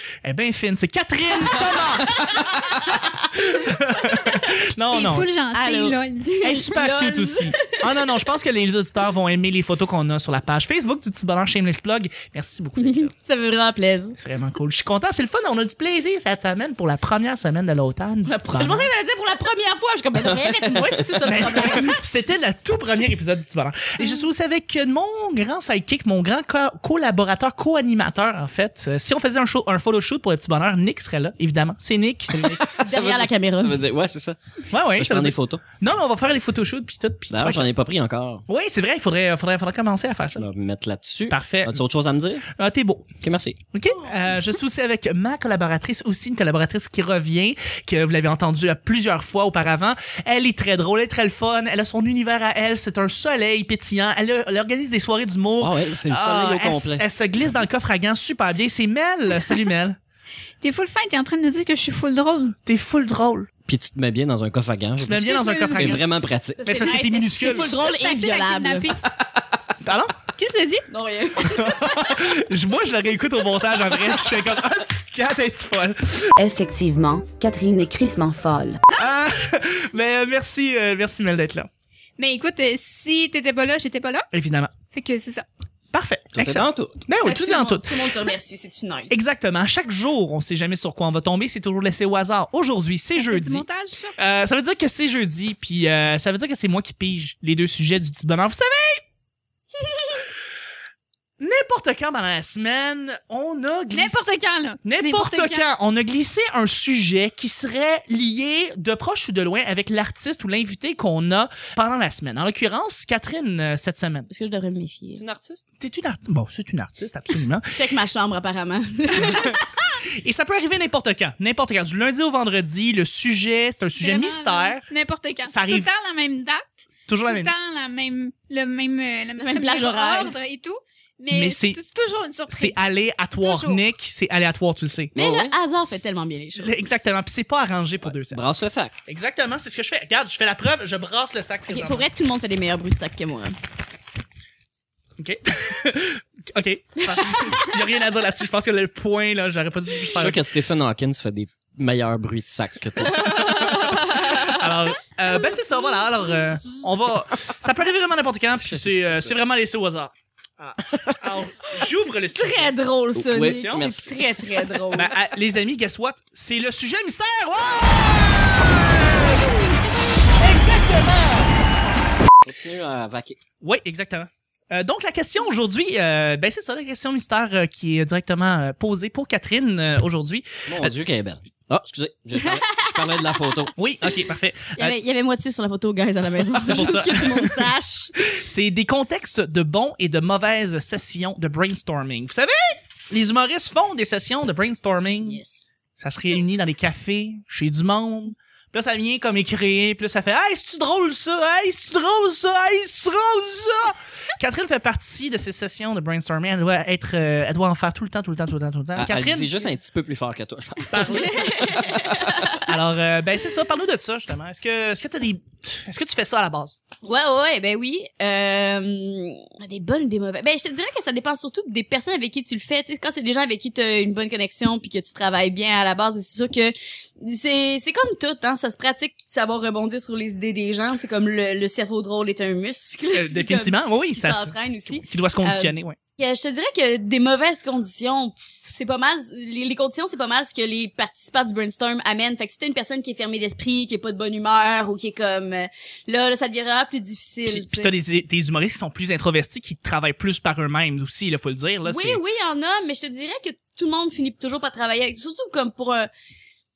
elle est bien fine, c'est Catherine Thomas. non, Il est non. full gentil, Oh Allô. là. il dit. Elle est super cute aussi. Ah non, non, je pense que les auditeurs vont aimer les photos qu'on a sur la page Facebook du petit bonheur Shameless Plug. Merci beaucoup d'être là. Ça me fait vraiment plaisir. C'est vraiment cool. Je suis content, c'est le fun. On a du plaisir cette semaine pour la première semaine de l'automne. du Je Petit Bonheur. pensais que t'allais dire pour la première fois. Je suis comme, ben, répète-moi si c'est ça le problème. C'était le tout premier épisode du Petit Bonheur. Et je suis aussi avec mon grand sidekick, mon grand co- collaborateur, co-animateur, en fait. Euh, si on faisait un, show, un photo shoot pour le Petit Bonheur, Nick serait là, évidemment. C'est Nick. C'est Nick. Derrière la caméra. Ça veut dire, ouais, c'est ça. Ouais, ouais. je ça veut prends des Ben, dire- photos. Non, mais on va faire les photos shoots puis tout. puis tu D'ailleurs, vas- Bah j'en ai pas pris encore. Oui, c'est vrai, il faudrait, faudrait, faudrait commencer à faire Je ça. vais me mettre là-dessus. Parfait. As-tu autre chose à me dire? Ah, t'es beau. Ok, merci. OK. Euh, je suis aussi avec ma collaboratrice, aussi une collaboratrice qui revient, que vous l'avez entendue à plusieurs fois auparavant. Elle est très drôle, elle est très le fun, elle a son univers à elle, c'est un soleil pétillant, elle, elle organise des soirées d'humour. Ah ouais, c'est le Ah, soleil au elle, complet. elle se glisse dans le coffre à gants super bien. C'est Mel. Salut Mel. T'es full fin, t'es en train de nous dire que je suis full drôle. T'es full drôle. Puis tu te mets bien dans un coffre à gants. Tu te mets bien dans un coffre à C'est gants. vraiment pratique. Mais c'est parce que t'es minuscule. full drôle et Facile à violable. kidnapper. Pardon? Qu'est-ce que t'as dit? Non, rien. Je- Moi, je la réécoute au montage en vrai. Je suis comme, ah, c'est quand t'es-tu folle? Effectivement, Catherine est crissement folle. Ah, mais euh, merci, euh, merci Mel d'être là. Mais écoute, euh, si t'étais pas là, j'étais pas là. Évidemment. Fait que c'est ça. Parfait. Tout est Excellent. dans tout. Ben oui, tout dans tout. le monde se remercie, c'est une nice. Exactement. À chaque jour, on sait jamais sur quoi on va tomber. C'est toujours laissé au hasard. Aujourd'hui, c'est C'est Du jeudi. montage, ça. Euh, ça veut dire que c'est jeudi, puis euh, ça veut dire que c'est moi qui pige les deux sujets du petit bonheur. Vous savez! N'importe quand pendant la semaine, on a glissé... N'importe quand, là. N'importe quand. on a glissé un sujet qui serait lié de proche ou de loin avec l'artiste ou l'invité qu'on a pendant la semaine. En l'occurrence, Catherine, euh, cette semaine. Est-ce que je devrais me méfier? une artiste? T'es une artiste. Bon, c'est une artiste, absolument. Check ma chambre, apparemment. Et ça peut arriver n'importe quand. N'importe quand. Du lundi au vendredi, le sujet, c'est un sujet Vraiment, mystère. là, N'importe quand. Ça C'est arrive. Tout le temps la même date. Toujours la tout le même. temps la même, le même, euh, la même plage horaire. ordre et tout. Mais, Mais c'est c'est- c'est toujours une surprise. C'est aléatoire, Toujours. Nick. C'est aléatoire, tu le sais. Mais Ouais, ouais. le hasard fait tellement bien les choses. Exactement. Puis c'est pas arrangé pour deux sacs. Brasse le sac. Exactement, c'est ce que je fais. Regarde, je fais la preuve, je brasse le sac Ok, présentement. pour vrai, tout le monde fait des meilleurs bruits de sac que moi. OK. OK. Il n'y a rien à dire là-dessus. Je pense que le point, là, j'aurais pas dû Je suis faire. sûr que Stephen Hawkins fait des meilleurs bruits de sac que toi. Alors, euh, ben c'est ça, voilà. Alors, euh, on va. Ça peut arriver vraiment n'importe quand, puis c'est euh, c'est vraiment laissé au hasard. Ah. Alors, j'ouvre le sujet. Très drôle, ça. Ouais, Nick. merci. c'est très, très drôle. Ben, ah, les amis, guess what? C'est le sujet mystère! Ouais! Continue à vaquer. Oui, exactement. Euh, donc, la question aujourd'hui, euh, ben, c'est ça, la question mystère euh, qui est directement euh, posée pour Catherine euh, aujourd'hui. Mon Dieu, qu'elle est belle. Ah, excusez, je parlais, je parlais de la photo. Oui, ok, parfait. Il y, avait, il y avait moi dessus sur la photo, guys, à la maison. C'est pour juste ça. que tout le monde sache. C'est des contextes de bons et de mauvaises sessions de brainstorming. Vous savez, les humoristes font des sessions de brainstorming. Yes. Ça se réunit dans les cafés, chez du monde. Puis là, ça vient comme écrire. Puis là, ça fait Hey, c'est-tu drôle ça? Hey, c'est-tu drôle ça? Hey, c'est-tu drôle ça? Catherine fait partie de ces sessions de brainstorming. Elle doit, être, euh, elle doit en faire tout le temps, tout le temps, tout le temps, tout le temps. Elle, elle Catherine, dit juste un petit peu plus fort que toi. parle- Alors, euh, ben, c'est ça. Parle-nous de ça, justement. Est-ce que, est-ce que t'as des. Est-ce que tu fais ça à la base? Ouais, ouais, ouais, ben oui. Euh, des bonnes ou des mauvaises. Ben, je te dirais que ça dépend surtout des personnes avec qui tu le fais. Tu sais, quand c'est des gens avec qui tu as une bonne connexion puis que tu travailles bien à la base, c'est sûr que c'est, c'est comme tout, hein. Ça se pratique, savoir rebondir sur les idées des gens. C'est comme le, le cerveau drôle est un muscle. Euh, définitivement, oui, Qui ça. s'entraîne aussi. Qui doit se conditionner, oui. Euh, Je te dirais que des mauvaises conditions, pff, c'est pas mal. Les, les conditions, c'est pas mal ce que les participants du brainstorm amènent. Fait que si t'es une personne qui est fermée d'esprit, qui est pas de bonne humeur ou qui est comme euh, là, là, ça devient vraiment plus difficile. Puis, tu puis sais. t'as des, des humoristes qui sont plus introvertis, qui travaillent plus par eux-mêmes aussi, il faut le dire. Là, oui, c'est- oui, il y en a, mais je te dirais que tout le monde finit toujours par travailler avec. Surtout comme pour un.